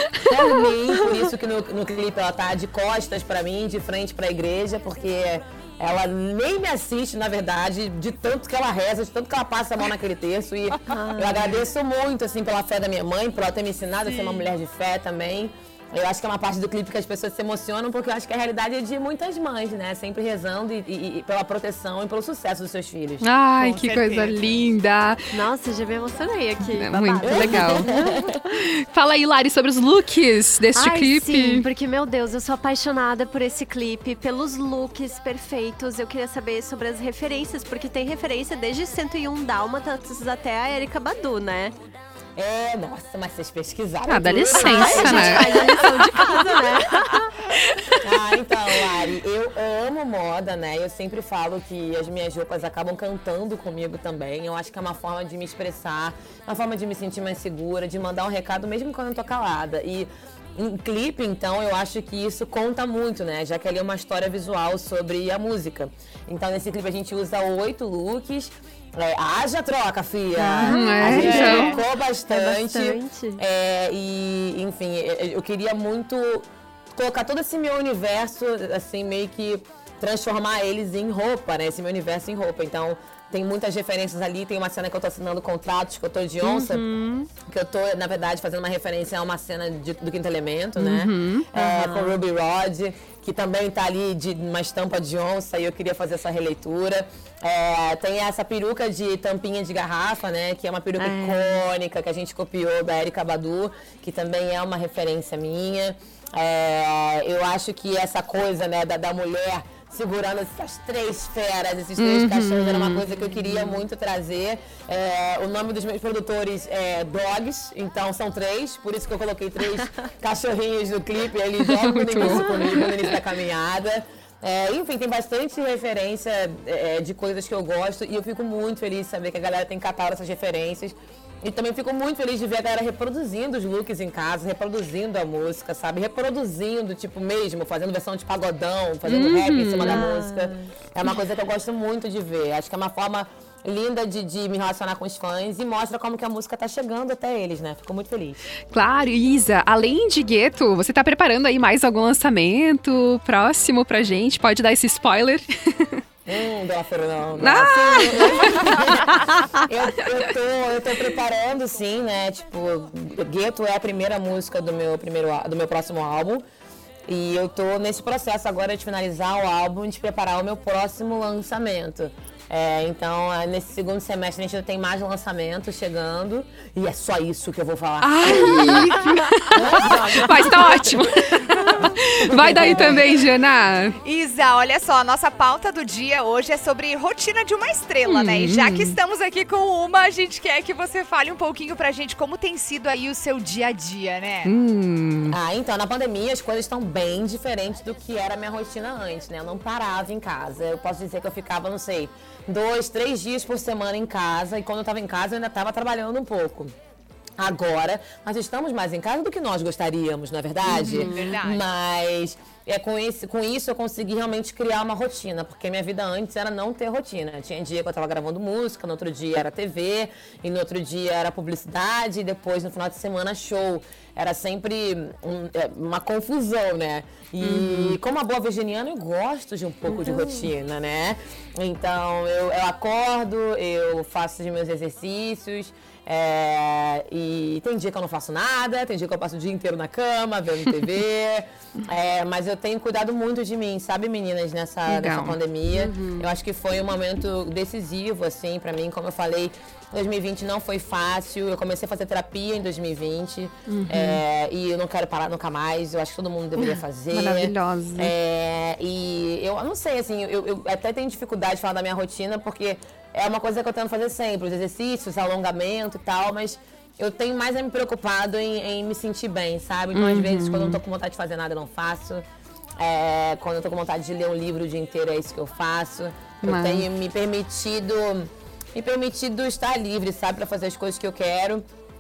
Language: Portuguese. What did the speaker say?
por mim. Por isso que no, no clipe ela tá de costas pra mim, de frente pra igreja, porque ela nem me assiste, na verdade, de tanto que ela reza, de tanto que ela passa a mão naquele terço. E eu agradeço muito, assim, pela fé da minha mãe, por ela ter me ensinado a ser uma mulher de fé também. Eu acho que é uma parte do clipe que as pessoas se emocionam, porque eu acho que a realidade é de muitas mães, né? Sempre rezando e, e- e pela proteção e pelo sucesso dos seus filhos. Ai, Com que certeza. coisa linda. Nossa, já me emocionei aqui. É muito legal. Fala aí, Lari, sobre os looks deste Ai, clipe. sim, porque, meu Deus, eu sou apaixonada por esse clipe, pelos looks perfeitos. Eu queria saber sobre as referências, porque tem referência desde 101 Dálmatas até a Erika Badu, né? É, nossa, mas vocês pesquisaram. Ah, dá licença, Ai, gente, né? faz a lição de casa, né? Ah, então, Lari, eu amo moda, né? Eu sempre falo que as minhas roupas acabam cantando comigo também. Eu acho que é uma forma de me expressar, uma forma de me sentir mais segura, de mandar um recado mesmo quando eu tô calada. E em clipe, então, eu acho que isso conta muito, né? Já que ali é uma história visual sobre a música. Então, nesse clipe a gente usa oito looks. É, haja troca, filha! Hum, é, a gente então. trocou bastante. É bastante. É, e, enfim, eu- eu queria muito colocar todo esse meu universo, assim, meio que transformar eles em roupa, né? Esse meu universo em roupa. Então, tem muitas referências ali. Tem uma cena que eu tô assinando contratos, que eu tô de onça. Que eu tô, na verdade, fazendo uma referência a uma cena de- do Quinto Elemento, né? Uhum. É, com Ruby Rod, que também tá ali de uma estampa de onça e eu queria fazer essa releitura. É, tem essa peruca de tampinha de garrafa, né? Que é uma peruca icônica que a gente copiou da Erika Badu, que também é uma referência minha. É, eu acho que essa coisa, né, da, da mulher segurando essas três feras, esses três Uhum. cachorros, era uma coisa que eu queria muito trazer. É, o nome dos meus produtores é Dogs, então são três, por isso que eu coloquei três cachorrinhos no clipe, eles logo no início comigo, no início da caminhada. É, enfim, tem bastante referência é, de coisas que eu gosto e eu fico muito feliz de saber que a galera tem catado essas referências. E também fico muito feliz de ver a galera reproduzindo os looks em casa, reproduzindo a música, sabe? Reproduzindo, tipo, mesmo, fazendo versão de pagodão, fazendo rap em cima da Uhum. música. É uma coisa que eu gosto muito de ver. Acho que é uma forma linda de, de me relacionar com os fãs e mostra como que a música tá chegando até eles, né? Fico muito feliz. Claro, e Isa, além de Gueto, você tá preparando aí mais algum lançamento próximo pra gente? Pode dar esse spoiler? Hum, Dona Fernanda. Ah! Assim, eu, eu, tô, eu tô preparando, sim, né? Tipo, Gueto é a primeira música do meu, primeiro, do meu próximo álbum. E eu tô nesse processo agora de finalizar o álbum, de preparar o meu próximo lançamento. É, então, é, nesse segundo semestre a gente ainda tem mais lançamentos chegando. E é só isso que eu vou falar. Mas tá ótimo. Vai daí também, Jana. Isa, olha só, a nossa pauta do dia hoje é sobre rotina de uma estrela, né? E já que Hum. estamos aqui com uma, a gente quer que você fale um pouquinho pra gente como tem sido aí o seu dia a dia, né? Hum. Ah, então, na pandemia as coisas estão bem diferentes do que era a minha rotina antes, né? Eu não parava em casa. Eu posso dizer que eu ficava, não sei, dois, três dias por semana em casa. E quando eu tava em casa, eu ainda tava trabalhando um pouco. Agora, nós estamos mais em casa do que nós gostaríamos, não é verdade? Uhum, verdade. Mas é, com, esse, com isso eu consegui realmente criar uma rotina, porque minha vida antes era não ter rotina. Tinha dia que eu estava gravando música, no outro dia era TV, e no outro dia era publicidade, e depois no final de semana show. Era sempre um- é, uma confusão, né? E como a boa virginiana, eu gosto de um pouco de rotina, né? Então eu, eu acordo, eu faço os meus exercícios. É, e tem dia que eu não faço nada, tem dia que eu passo o dia inteiro na cama, vendo TV. é, mas eu tenho cuidado muito de mim, sabe, meninas, nessa, nessa pandemia. Eu acho que foi um momento decisivo, assim, pra mim. Como eu falei, 2020 não foi fácil. Eu comecei a fazer terapia em 2020. Uhum. é, e eu não quero parar nunca mais. Eu acho que todo mundo deveria fazer. Maravilhosa. É, e eu não sei, assim, eu, eu até tenho dificuldade de falar da minha rotina, porque é uma coisa que eu tento fazer sempre, os exercícios, alongamento e tal, mas eu tenho mais é me preocupado em, em me sentir bem, sabe? Então, às Uhum. vezes, quando eu não tô com vontade de fazer nada, eu não faço. É, quando eu tô com vontade de ler um livro o dia inteiro, é isso que eu faço. Eu Mas- tenho me permitido, me permitido estar livre, sabe? Pra fazer as coisas que eu quero.